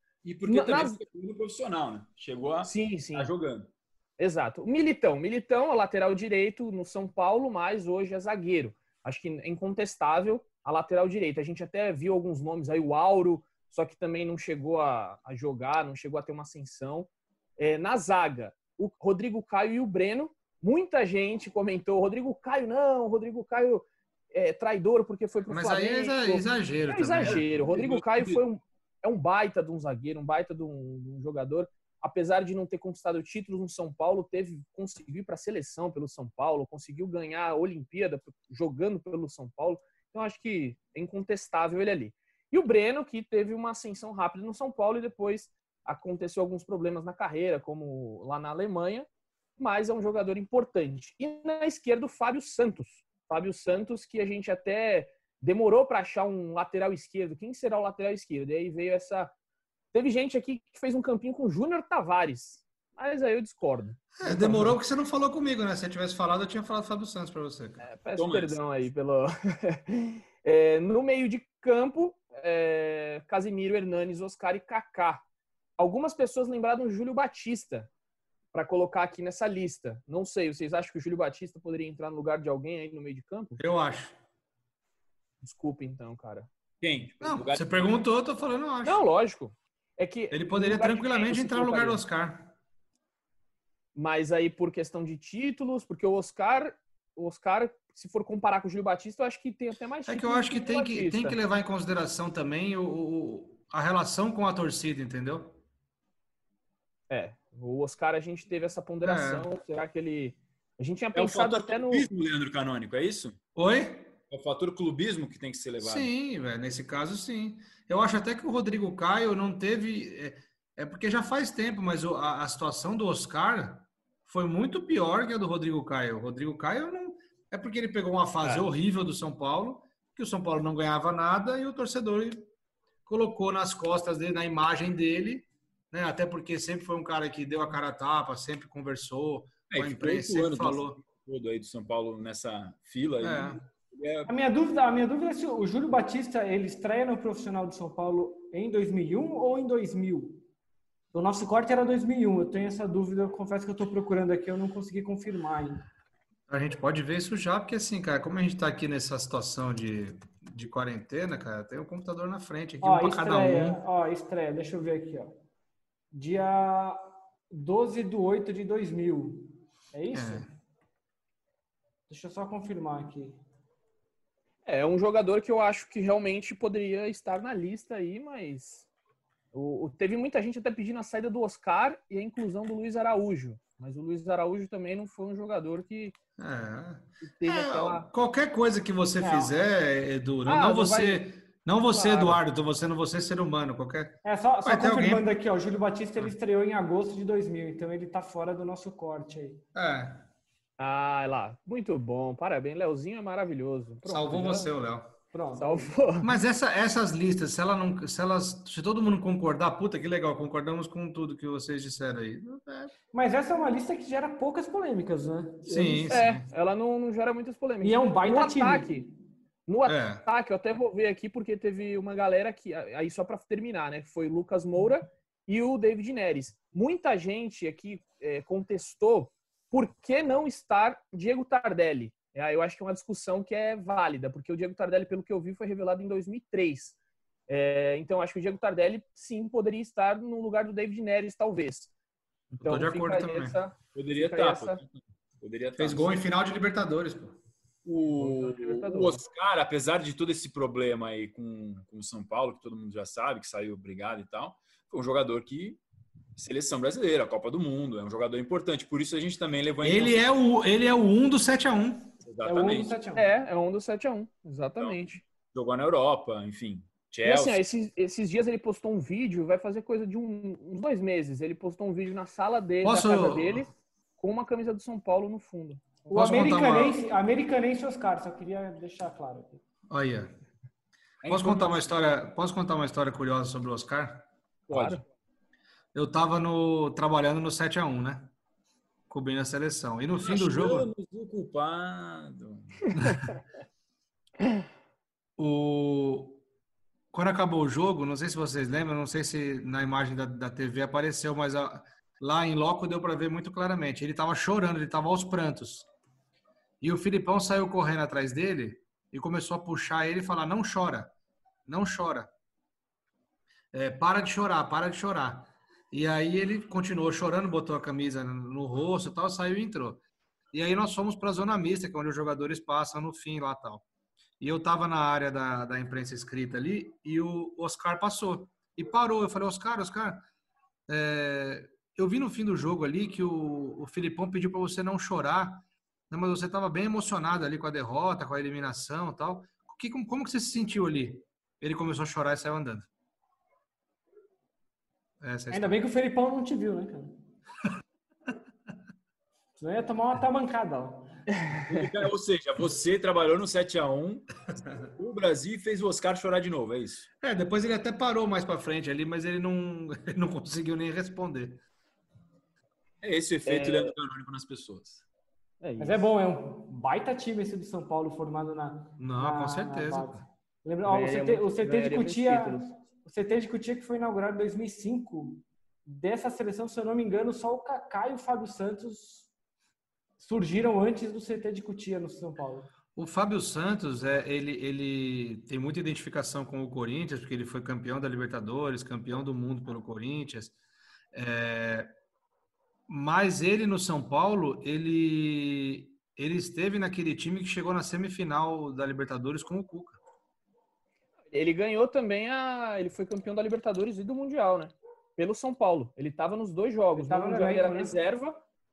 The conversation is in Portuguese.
E porque Na- também nas- foi profissional, né? Chegou a Sim, sim. tá jogando. Exato. O Militão. Militão é lateral direito no São Paulo, mas hoje é zagueiro. Acho que é incontestável a lateral direita. A gente até viu alguns nomes aí, o Auro, só que também não chegou a, a jogar, não chegou a ter uma ascensão. É, na zaga, o Rodrigo Caio e o Breno. Muita gente comentou, Rodrigo Caio não, Rodrigo Caio é traidor porque foi pro Mas aí Flamengo. é exa- exagero É também. né? exagero. O Rodrigo Caio foi um, é um baita de um zagueiro, um baita de um, de um jogador. Apesar de não ter conquistado títulos no São Paulo, teve conseguiu ir para a seleção pelo São Paulo, conseguiu ganhar a Olimpíada jogando pelo São Paulo. Então acho que é incontestável ele ali. E o Breno, que teve uma ascensão rápida no São Paulo e depois aconteceu alguns problemas na carreira, como lá na Alemanha, mas é um jogador importante. E na esquerda, o Fábio Santos. Fábio Santos, que a gente até demorou para achar um lateral esquerdo. Quem será o lateral esquerdo? E aí veio essa. Teve gente aqui que fez um campinho com o Júnior Tavares. Mas aí eu discordo. É, demorou porque você não falou comigo, né? Se eu tivesse falado, eu tinha falado Fábio Santos pra você. É, peço Toma perdão aí pelo. É, no meio de campo, é, Casimiro, Hernanes, Oscar e Kaká. Algumas pessoas lembraram o Júlio Batista para colocar aqui nessa lista. Não sei, vocês acham que o Júlio Batista poderia entrar no lugar de alguém aí no meio de campo? Eu acho. Desculpa então, cara. Quem? Não, Lugar- você perguntou, eu tô falando, eu acho. Não, lógico. É que Ele poderia tranquilamente entrar no lugar do? Oscar. Mas aí por questão de títulos, porque o Oscar, o Oscar, se for comparar com o Júlio Batista, eu acho que tem até mais É que eu acho que o tem Júlio que, tem Batista. que levar em consideração também o, o- a relação com a torcida, entendeu? É, o Oscar a gente teve essa ponderação. Será que ele. A gente tinha É pensado até no. Leandro Canônico, é isso? Oi? É o fator clubismo que tem que ser levado. Sim, velho, nesse caso sim. Eu acho até que o Rodrigo Caio não teve. É, é porque já faz tempo, mas a, a situação do Oscar foi muito pior que a do Rodrigo Caio. O Rodrigo Caio não. É porque ele pegou uma fase É. horrível do São Paulo, que o São Paulo não ganhava nada e o torcedor colocou nas costas dele, na imagem dele, né? Até porque sempre foi um cara que deu a cara a tapa, sempre conversou É, com a imprensa, sempre falou. todo aí do São Paulo nessa fila. É. E, é, A minha dúvida, a minha dúvida é se o Júlio Batista ele estreia no profissional de São Paulo em 2001 ou em 2000. O nosso corte era 2001. Eu tenho essa dúvida. Eu confesso que eu estou procurando aqui. Eu não consegui confirmar ainda. A gente pode ver isso já, porque assim, cara, como a gente tá aqui nessa situação de, de quarentena, cara, tem um computador na frente aqui, um Ó, pra cada um. estreia, ó, estreia. Deixa eu ver aqui, ó. Dia 12 de 8 de 2000. É isso? É. Deixa eu só confirmar aqui. É um jogador que eu acho que realmente poderia estar na lista aí, mas o, o- teve muita gente até pedindo a saída do Oscar e a inclusão do Luiz Araújo. Mas o Luiz Araújo também não foi um jogador que, É. que teve É, aquela. Qualquer coisa que você É. fizer, Edu, não, Ah, não não você, não você, Claro. Eduardo, tô você, não você ser humano, qualquer. É, só, só Vai confirmando aqui, ó, o Júlio Batista ele estreou em agosto de 2000, então ele tá fora do nosso corte aí. É, Ah, lá. Muito bom. Parabéns. Leozinho é maravilhoso. Pronto, salvou já- você, o Léo. Pronto. Salvou. Mas essa- essas listas, se ela não, se elas, se todo mundo concordar, puta que legal, concordamos com tudo que vocês disseram aí. É, Mas essa é uma lista que gera poucas polêmicas, né? sim, É, sim. ela não, não gera muitas polêmicas. E é um baita no time. ataque. No É. ataque, eu até vou ver aqui, porque teve uma galera que. Aí, só para terminar, né? Foi o Lucas Moura e o David Neres. Muita gente aqui é, contestou por que não estar Diego Tardelli. É, eu acho que é uma discussão que é válida, porque o Diego Tardelli, pelo que eu vi, foi revelado em 2003. É, então, acho que o Diego Tardelli, sim, poderia estar no lugar do David Neres, talvez. Então, de acordo também. essa- Poderia estar. essa- Poderia estar. Fez gol em final de Libertadores, pô. O, o Oscar, apesar de todo esse problema aí com, com o São Paulo, que todo mundo já sabe, que saiu brigado e tal, foi um jogador que. Seleção brasileira, Copa do Mundo, é um jogador importante. Por isso a gente também levou em Ele é o, ele é o 1 do 7 a 1 É o 1 do Exatamente. 7 a 1. É, é um dos 7 a 1 exatamente. Jogou na Europa, enfim. E assim, Chelsea. ó, esses, esses dias ele postou um vídeo, vai fazer coisa de um- uns dois meses. Ele postou um vídeo na sala dele, Posso- na casa dele, com uma camisa do São Paulo no fundo. O Posso contar uma- americanense, americanense Oscar, só queria deixar claro aqui. Olha. É Posso contar uma história, posso contar uma história curiosa sobre o Oscar? Pode. Eu tava no, trabalhando no 7 a 1 né? Cobrindo a seleção. E no fim do jogo, o culpado. o... quando acabou o jogo, não sei se vocês lembram, não sei se na imagem da, da TV apareceu, mas a- lá em loco deu para ver muito claramente. Ele tava chorando, ele tava aos prantos. E o Filipão saiu correndo atrás dele e começou a puxar ele e falar: Não chora, não chora. É, para de chorar, para de chorar. E aí ele continuou chorando, botou a camisa no rosto tal, saiu e entrou. E aí nós fomos para a zona mista, que é onde os jogadores passam no fim lá tal. E eu tava na área da, da imprensa escrita ali e o Oscar passou. E parou. Eu falei, Oscar, Oscar, é, eu vi no fim do jogo ali que o, o Filipão pediu para você não chorar, né, mas você estava bem emocionado ali com a derrota, com a eliminação tal. Que, como, como que você se sentiu ali? Ele começou a chorar e saiu andando. Essa é Ainda bem que o Felipão não te viu, né, cara? Senão ia tomar uma tamancada, ó. Ou seja, você trabalhou no 7x1 o Brasil fez o Oscar chorar de novo, é isso? É, depois ele até parou mais para frente ali, mas ele não, ele não conseguiu nem responder. É esse o efeito Leandro Canônico nas pessoas. É isso. Mas é bom, é um baita time esse do São Paulo formado na. Não, na- com na certeza. base. Lembra, ó, o, CT, o CT de Cutia, títulos. O CT de Cutia que foi inaugurado em 2005. Dessa seleção, se eu não me engano, só o Kaká e o Fábio Santos surgiram antes do CT de Cutia no São Paulo. O Fábio Santos, é, ele, ele tem muita identificação com o Corinthians, porque ele foi campeão da Libertadores, campeão do mundo pelo Corinthians. É, mas ele no São Paulo, ele, ele esteve naquele time que chegou na semifinal da Libertadores com o Cuca. Ele ganhou também a. Ele foi campeão da Libertadores e do Mundial, né? Pelo São Paulo. Ele tava nos dois jogos. Ele tava no Mundial ele era né? reserva.